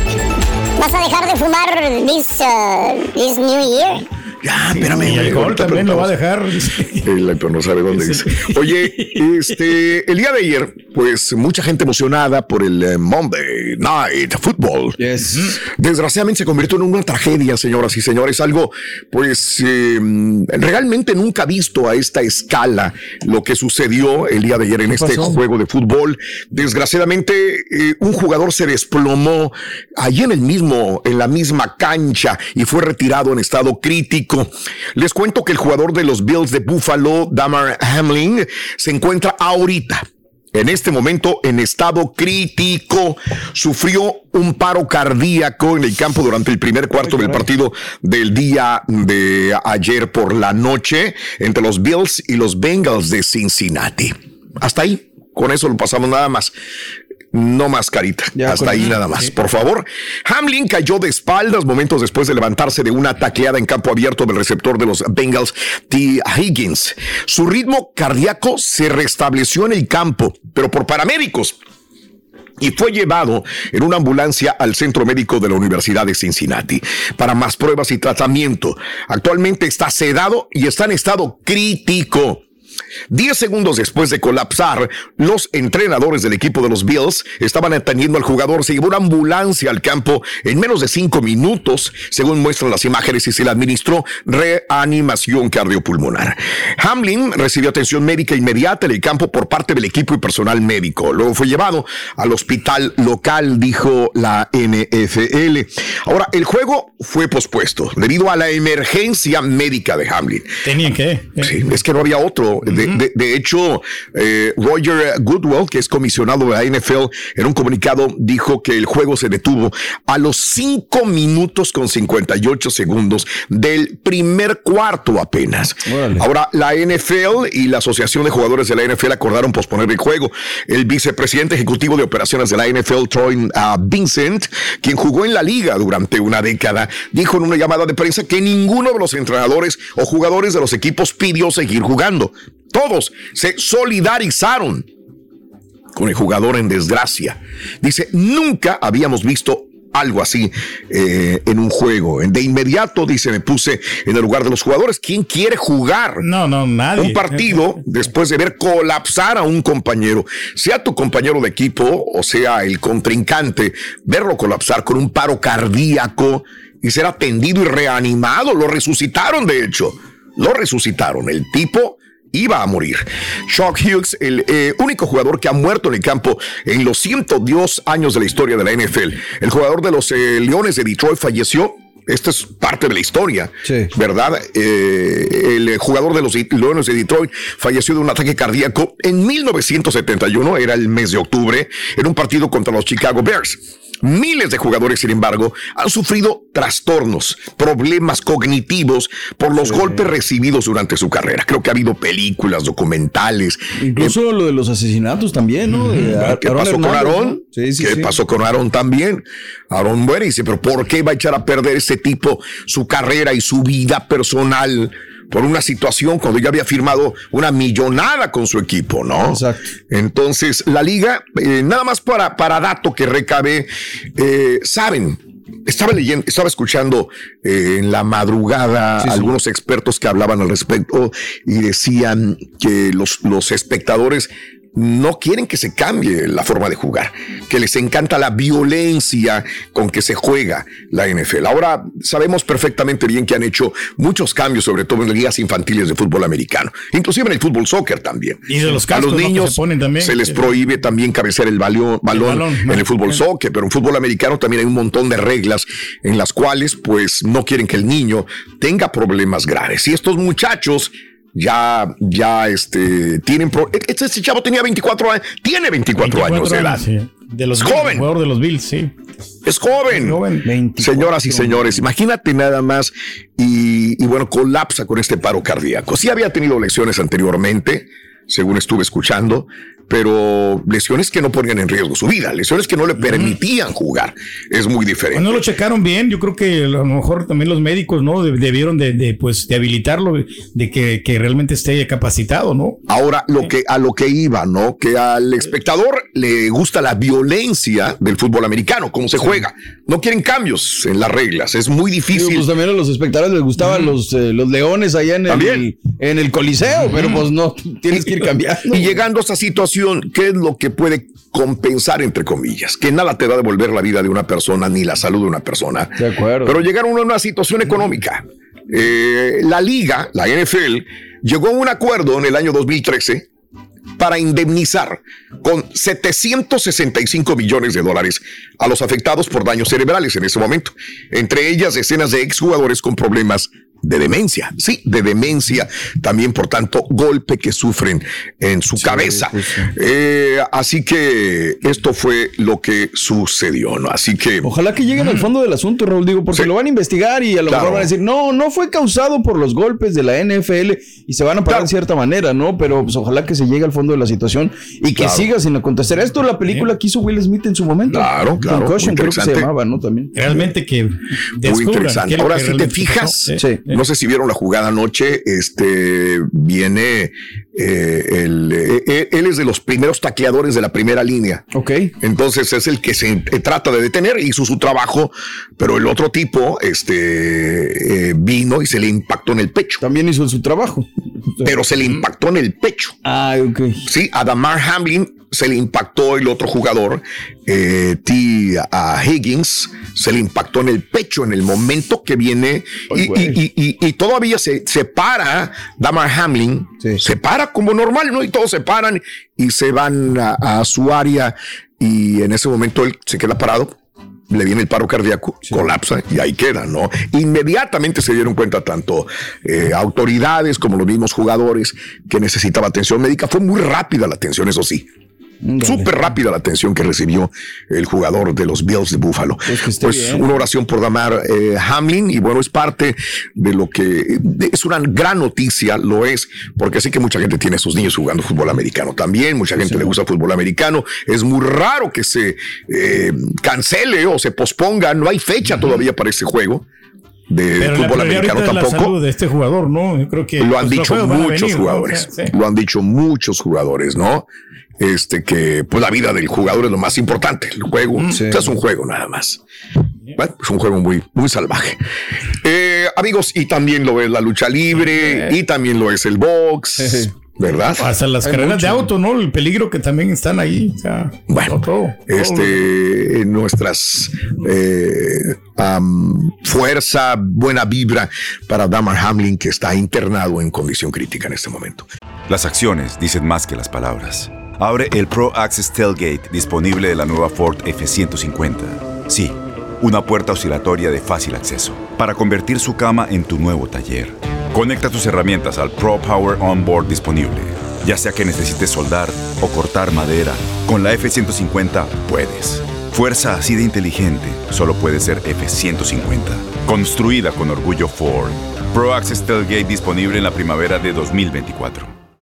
¿vas a dejar de fumar this, uh, this New Year? Ya, espérame. Y ya, alcohol también lo va a dejar. El pero no sabe dónde dice. Oye, este, el día de ayer, pues mucha gente emocionada por el eh, Monday Night Football. Desgraciadamente se convirtió en una tragedia, señoras y señores. Algo, pues, eh, realmente nunca visto a esta escala lo que sucedió el día de ayer en este pasó? juego de fútbol. Desgraciadamente, eh, un jugador se desplomó allí en el mismo, en la misma cancha y fue retirado en estado crítico. Les cuento que el jugador de los Bills de Buffalo, Damar Hamlin, se encuentra ahorita en este momento en estado crítico. Sufrió un paro cardíaco en el campo durante el primer cuarto del partido del día de ayer por la noche entre los Bills y los Bengals de Cincinnati. Hasta ahí. Con eso lo pasamos nada más. No más carita. Hasta ahí nada más. sí. Por favor. Hamlin cayó de espaldas momentos después de levantarse de una tacleada en campo abierto del receptor de los Bengals, T. Higgins. Su ritmo cardíaco se restableció en el campo, pero por paramédicos y fue llevado en una ambulancia al centro médico de la Universidad de Cincinnati para más pruebas y tratamiento. Actualmente está sedado y está en estado crítico. Diez segundos después de colapsar, los entrenadores del equipo de los Bills estaban atendiendo al jugador. Se llevó una ambulancia al campo en menos de cinco minutos, según muestran las imágenes, y se le administró reanimación cardiopulmonar. Hamlin recibió atención médica inmediata en el campo por parte del equipo y personal médico. Luego fue llevado al hospital local, dijo la NFL. Ahora, el juego fue pospuesto debido a la emergencia médica de Hamlin. Tenían que. Sí, es que no había otro. De, de- de hecho, eh, Roger Goodwell, que es comisionado de la NFL, en un comunicado dijo que el juego se detuvo a los 5 minutos con 58 segundos del primer cuarto apenas. Ahora, la NFL y la Asociación de Jugadores de la NFL acordaron posponer el juego. El vicepresidente ejecutivo de operaciones de la NFL, Troy ah, Vincent, quien jugó en la liga durante una década, dijo en una llamada de prensa que ninguno de los entrenadores o jugadores de los equipos pidió seguir jugando. Todos se solidarizaron con el jugador en desgracia. Dice, nunca habíamos visto algo así eh, en un juego. De inmediato, dice, me puse en el lugar de los jugadores. ¿Quién quiere jugar? No, no, nadie. Un partido después de ver colapsar a un compañero, sea tu compañero de equipo o sea el contrincante, verlo colapsar con un paro cardíaco y ser atendido y reanimado. Lo resucitaron, de hecho. Lo resucitaron. El tipo iba a morir. Shock Hughes, el eh, único jugador que ha muerto en el campo en los 102 años de la historia de la NFL. El jugador de los eh, Leones de Detroit falleció. Esta es parte de la historia, ¿verdad? Eh, el jugador de los Leones de Detroit falleció de un ataque cardíaco en 1971, era el mes de octubre, en un partido contra los Chicago Bears. Miles de jugadores, sin embargo, han sufrido trastornos, problemas cognitivos por los golpes recibidos durante su carrera. Creo que ha habido películas, documentales. Incluso lo de los asesinatos también, ¿no? De ¿Qué Aaron pasó con Aarón? ¿no? Sí, sí, ¿Qué pasó con Aarón también? Aarón muere y dice, pero ¿por qué va a echar a perder este tipo su carrera y su vida personal? Por una situación cuando ya había firmado una millonada con su equipo, ¿no? Exacto. Entonces, la liga, eh, nada más para, para dato que recabe, eh, saben, estaba leyendo, estaba escuchando eh, en la madrugada algunos expertos que hablaban al respecto y decían que los, los espectadores no quieren que se cambie la forma de jugar, que les encanta la violencia con que se juega la NFL. Ahora sabemos perfectamente bien que han hecho muchos cambios, sobre todo en las ligas infantiles de fútbol americano, inclusive en el fútbol soccer también. Y de los A los niños se ponen también. se les prohíbe también cabecear el balón, balón, balón, en el fútbol soccer, pero en fútbol americano también hay un montón de reglas en las cuales pues no quieren que el niño tenga problemas graves. Y estos muchachos ya, ya, este, tienen, pro- este, este chavo tenía 24 años, tiene 24, años de edad. sí. De los Es Bills, joven. jugador de los Bills, sí. Es joven. Señoras y señores, imagínate nada más y, y bueno, colapsa con este paro cardíaco. Sí había tenido lesiones anteriormente, según estuve escuchando, pero lesiones que no ponían en riesgo su vida, lesiones que no le permitían jugar. Es muy diferente. No lo checaron bien. Yo creo que a lo mejor también los médicos, ¿no? De- Debieron de, de, pues, de habilitarlo, de que, que realmente esté capacitado, ¿no? Ahora, lo que, a lo que iba, ¿no? Que al espectador le gusta la violencia del fútbol americano, cómo se juega. No quieren cambios en las reglas. Es muy difícil. Digo, pues también a los espectadores les gustaban los, eh, los leones allá en el, También. en el coliseo, pero pues no, tienes que ir cambiando. Y llegando a esta situación, ¿qué es lo que puede compensar, entre comillas? Que nada te va a devolver la vida de una persona ni la salud de una persona. De acuerdo. Pero llegaron a una situación económica. Eh, la liga, la NFL, llegó a un acuerdo en el año 2013 para indemnizar con 765 millones de dólares a los afectados por daños cerebrales en ese momento, entre ellas decenas de exjugadores con problemas de demencia, sí, de demencia, también por tanto golpe que sufren en su cabeza. Eh, así que esto fue lo que sucedió, ¿no? Así que... Ojalá que lleguen al fondo del asunto, Raúl, digo, porque lo van a investigar y a lo Claro. mejor van a decir, no, no fue causado por los golpes de la NFL y se van a parar de cierta manera, ¿no? Pero pues ojalá que se llegue al fondo de la situación y que Claro. siga sin acontecer. Esto la película que hizo Will Smith en su momento. Claro, claro, Concussion, creo que se llamaba, ¿no? También. Realmente que Muy interesante. Ahora, que si te fijas, pasó. Sí. No sé si vieron la jugada anoche, este viene eh, el, eh, eh, él es de los primeros tacleadores de la primera línea. Ok. Entonces es el que se eh, trata de detener, hizo su trabajo, pero el otro tipo, este, eh, vino y se le impactó en el pecho. También hizo su trabajo. pero se le impactó en el pecho. Ah, ok. Sí, a Damar Hamlin se le impactó el otro jugador, eh, T. a Higgins, se le impactó en el pecho en el momento que viene y, y- y- y- y todavía se, se para Damar Hamlin, se para como normal, ¿no? Y todos se paran y se van a, a su área y en ese momento él se queda parado. Le viene el paro cardíaco, colapsa y ahí queda, ¿no? Inmediatamente se dieron cuenta tanto eh, autoridades como los mismos jugadores que necesitaba atención médica. Fue muy rápida la atención, eso sí. Súper rápida la atención que recibió el jugador de los Bills de Buffalo. Pues, una oración por Damar eh, Hamlin y bueno, es parte de lo que es una gran noticia, lo es, porque sé que mucha gente tiene a sus niños jugando fútbol americano también, mucha gente le gusta el fútbol americano, es muy raro que se eh, cancele o se posponga, no hay fecha todavía para ese juego de Pero fútbol americano la tampoco. salud de este jugador, ¿no? Yo creo que Lo han dicho muchos venir, ¿no? jugadores. Sí. Lo han dicho muchos jugadores, ¿no? Este que pues la vida del jugador es lo más importante. El juego sea, es un juego nada más. Bueno, es un juego muy, muy salvaje. Eh, amigos, y también lo es la lucha libre, y también lo es el box, ¿verdad? Hasta las Hay carreras mucho. de auto, ¿no? El peligro que también están ahí. o sea, Bueno, todo, todo. este, nuestras eh, am, fuerza, buena vibra para Damar Hamlin, que está internado en condición crítica en este momento. Las acciones dicen más que las palabras. Abre el Pro Access Tailgate disponible de la nueva Ford F-150. Sí, una puerta oscilatoria de fácil acceso para convertir su cama en tu nuevo taller. Conecta tus herramientas al Pro Power Onboard disponible. Ya sea que necesites soldar o cortar madera, con la F-150 puedes. Fuerza así de inteligente solo puede ser F-150. Construida con orgullo Ford. Pro Access Tailgate disponible en la primavera de 2024.